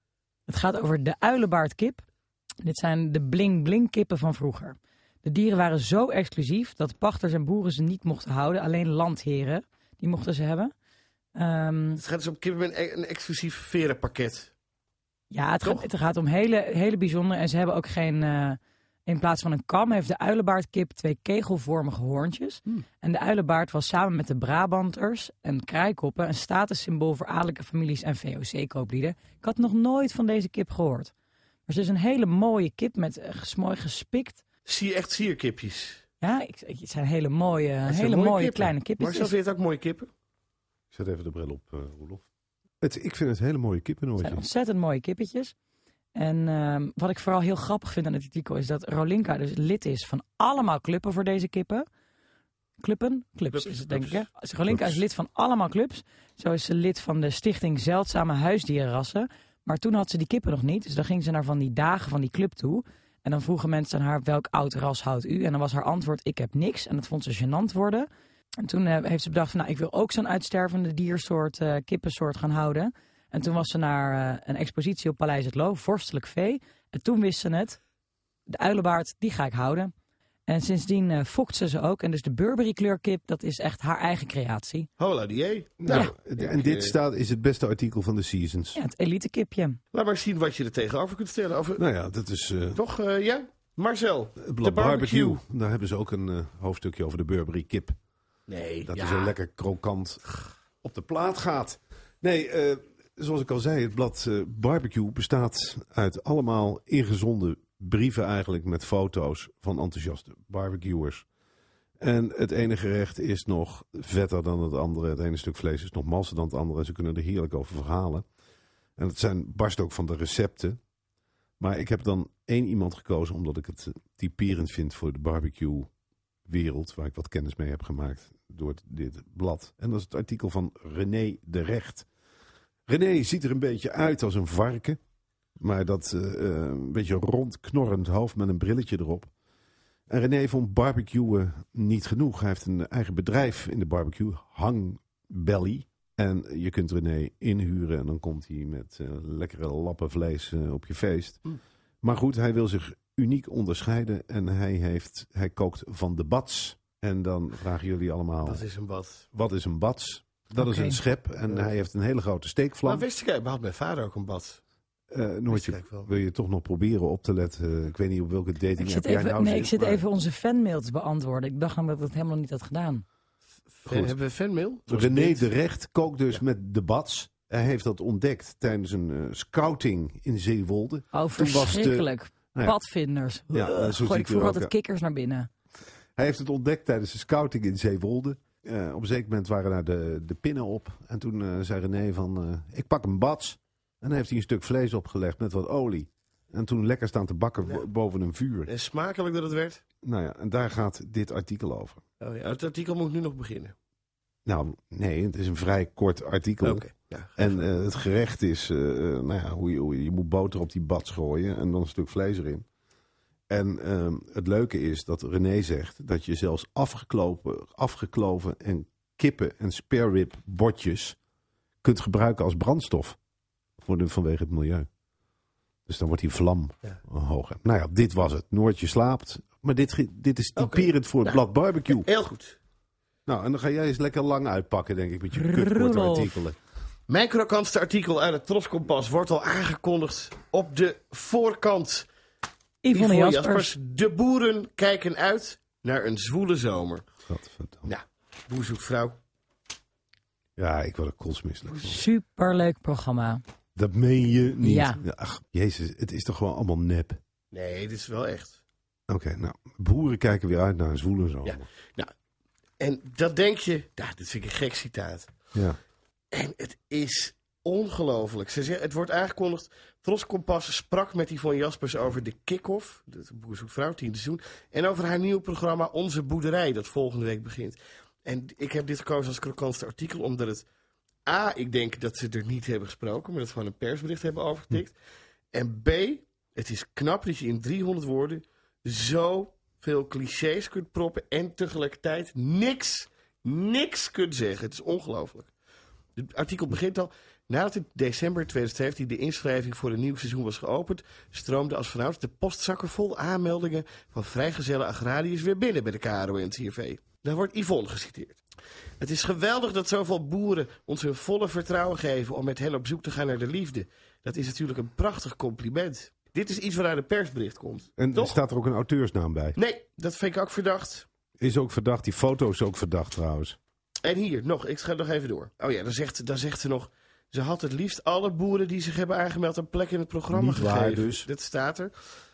Het gaat over de uilenbaardkip. Dit zijn de bling-bling kippen van vroeger. De dieren waren zo exclusief dat pachters en boeren ze niet mochten houden. Alleen landheren, die mochten ze hebben. Ehm, Het gaat dus om kippen met een, een exclusief verenpakket. Ja, het Toch? gaat, het gaat om hele, hele bijzondere. En ze hebben ook geen. eh, in plaats van een kam heeft de uilenbaardkip twee kegelvormige hoorntjes. Hm. En de uilenbaard was samen met de Brabanters en kraaikoppen een statussymbool voor adellijke families en VOC-kooplieden. Ik had nog nooit van deze kip gehoord. Maar ze is een hele mooie kip met eh, ges- mooi gespikt. Zie je echt sierkipjes. Ja, ik, ik- het zijn hele mooie, Het zijn hele mooie, kleine Marcel, kippen. vind je het ook mooie kippen? Ik zet even de bril op, eh Roelof. Het, ik vind het hele mooie Het zijn kippenoortjes. ontzettend mooie kippetjes. En ehm, wat ik vooral heel grappig vind aan het artikel is dat Rolinka dus lid is van allemaal clubben voor deze kippen. Clubben? Clubs Clubs, is het denk clubs. ik hè? Dus Rolinka is lid van allemaal clubs. Zo is ze lid van de stichting Zeldzame Huisdierenrassen. Maar toen had ze die kippen nog niet. Dus dan ging ze naar van die dagen van die club toe. En dan vroegen mensen aan haar welk oud ras houdt u? En dan was haar antwoord ik heb niks. En dat vond ze gênant worden. En toen eh, heeft ze bedacht van nou ik wil ook zo'n uitstervende diersoort, eh, kippensoort gaan houden. En toen was ze naar eh, een expositie op Paleis het Loo, vorstelijk vee. En toen wist ze het, de uilenbaard, die ga ik houden. En sindsdien eh, fokt ze ze ook. En dus de Burberry kleurkip, dat is echt haar eigen creatie. Hola die. eh, Nou, Ja. en dit staat, is het beste artikel van de Seasons. Ja, het elite kipje. Laat maar zien wat je er tegenover kunt stellen. Of, Nou ja, dat is... eh, Toch, eh, ja? Marcel. De barbecue. Daar hebben ze ook een eh, hoofdstukje over de Burberry kip. Nee, Dat ja. is zo lekker krokant op de plaat gaat. Nee, eh, zoals ik al zei, het blad eh, Barbecue bestaat uit allemaal ingezonden brieven eigenlijk met foto's van enthousiaste barbecuers. En het ene gerecht is nog vetter dan het andere. Het ene stuk vlees is nog masser dan het andere. En ze kunnen er heerlijk over verhalen. En het zijn barst ook van de recepten. Maar ik heb dan één iemand gekozen omdat ik het eh, typerend vind voor de barbecue wereld waar ik wat kennis mee heb gemaakt door dit blad. En dat is het artikel van René de Recht. René ziet er een beetje uit als een varken, maar dat eh, eh, een beetje rond knorrend hoofd met een brilletje erop. En René vond barbecuen niet genoeg. Hij heeft een eigen bedrijf in de barbecue, Hang Belly. En je kunt René inhuren en dan komt hij met eh, lekkere lappen vlees eh, op je feest. Mm. Maar goed, hij wil zich uniek onderscheiden en hij, heeft, hij kookt van de bats. En dan vragen jullie allemaal, Dat is Eh. een bad. wat is een bats? Dat is Oké. een schep en hij heeft een hele grote steekvlam. Maar wist ik, eigenlijk, had mijn vader ook een bad. Eh, Wist ik Noortje, eigenlijk wel. wil je toch nog proberen op te letten? Ik weet niet op welke dating Ik app zit jij even, nou nee, zit, ik zit maar- even onze fanmail te beantwoorden. Ik dacht namelijk dat ik het helemaal niet had gedaan. Eh, Hebben we fanmail? René de Recht kookt dus met de bats. Hij heeft dat ontdekt tijdens een eh, scouting in Zeewolde. Oh, was de- verschrikkelijk. Nou ja. Padvinders. Ja, Ugh, zo zie Gooi ik ik er ook, vroeger altijd ja. kikkers naar binnen. Hij heeft het ontdekt tijdens de scouting in Zeewolde. Eh, op een zeker moment waren daar de, de pinnen op. En toen eh, zei René van, eh, ik pak een bats. En dan heeft hij een stuk vlees opgelegd met wat olie. En toen lekker staan te bakken bo- boven een vuur. En Eh, smakelijk dat het werd. Nou ja, en daar gaat dit artikel over. Oh, ja. Het artikel moet nu nog beginnen. Nou, nee, het is een vrij kort artikel. Ja. En eh, het gerecht is, eh, eh, nou ja, hoe je, hoe je, je moet boter op die bats gooien en dan een stuk vlees erin. En ehm, het leuke is dat René zegt dat je zelfs afgeklopen, afgekloven en kippen en spare rib botjes kunt gebruiken als brandstof voor de, vanwege het milieu. Dus dan wordt die vlam Ja. hoger. Nou ja, dit was het. Noortje slaapt. Maar dit, ge- dit is Oké. Nou. typerend voor het blad barbecue. Heel goed. Nou, en dan ga jij eens lekker lang uitpakken, denk ik, met je kutkorte Roelof. artikelen. Mijn krokantste artikel uit het Troskompas wordt al aangekondigd op de voorkant. Yvonne Ivo Jaspers. De boeren kijken uit naar een zwoele zomer. Nou, boer zoekt vrouw. Ja, ik word er kotsmisselijk van. Superleuk programma. Dat meen je niet. Ja. Ach, jezus, het is toch gewoon allemaal nep. Oké, Nee, dit is wel echt. nou, boeren kijken weer uit naar een zwoele zomer. En dat denk je, nou, dit vind ik een gek citaat. Ja. En het is ongelooflijk. Ze zeggen, het wordt aangekondigd. Tros Kompas sprak met Yvonne Jaspers over de kick-off. De Boer zoekt vrouw, tiende seizoen. En over haar nieuwe programma Onze Boerderij, dat volgende week begint. En ik heb dit gekozen als krokantste artikel, omdat het... A, ik denk dat ze er niet hebben gesproken, maar dat ze gewoon een persbericht hebben overgetikt. En B, het is knap dat je in 300 woorden zo veel clichés kunt proppen en tegelijkertijd niks, niks kunt zeggen. Het is ongelooflijk. Het artikel begint al. Nadat in december 2017 de inschrijving voor een nieuw seizoen was geopend, stroomde als vanouds de postzakken vol aanmeldingen van vrijgezelle agrariërs weer binnen bij de KRO en CRV. Daar wordt Yvonne geciteerd. Het is geweldig dat zoveel boeren ons hun volle vertrouwen geven om met hen op zoek te gaan naar de liefde. Dat is natuurlijk een prachtig compliment. Dit is iets waar uit een persbericht komt. En er Toch? staat er ook een auteursnaam bij. Nee, dat vind ik ook verdacht. Is ook verdacht. Die foto is ook verdacht trouwens. En hier, nog, ik ga nog even door. Oh ja, dan zegt, dan zegt ze nog... Ze had het liefst alle boeren die zich hebben aangemeld een plek in het programma Niet waar, gegeven. dus. Dat staat er.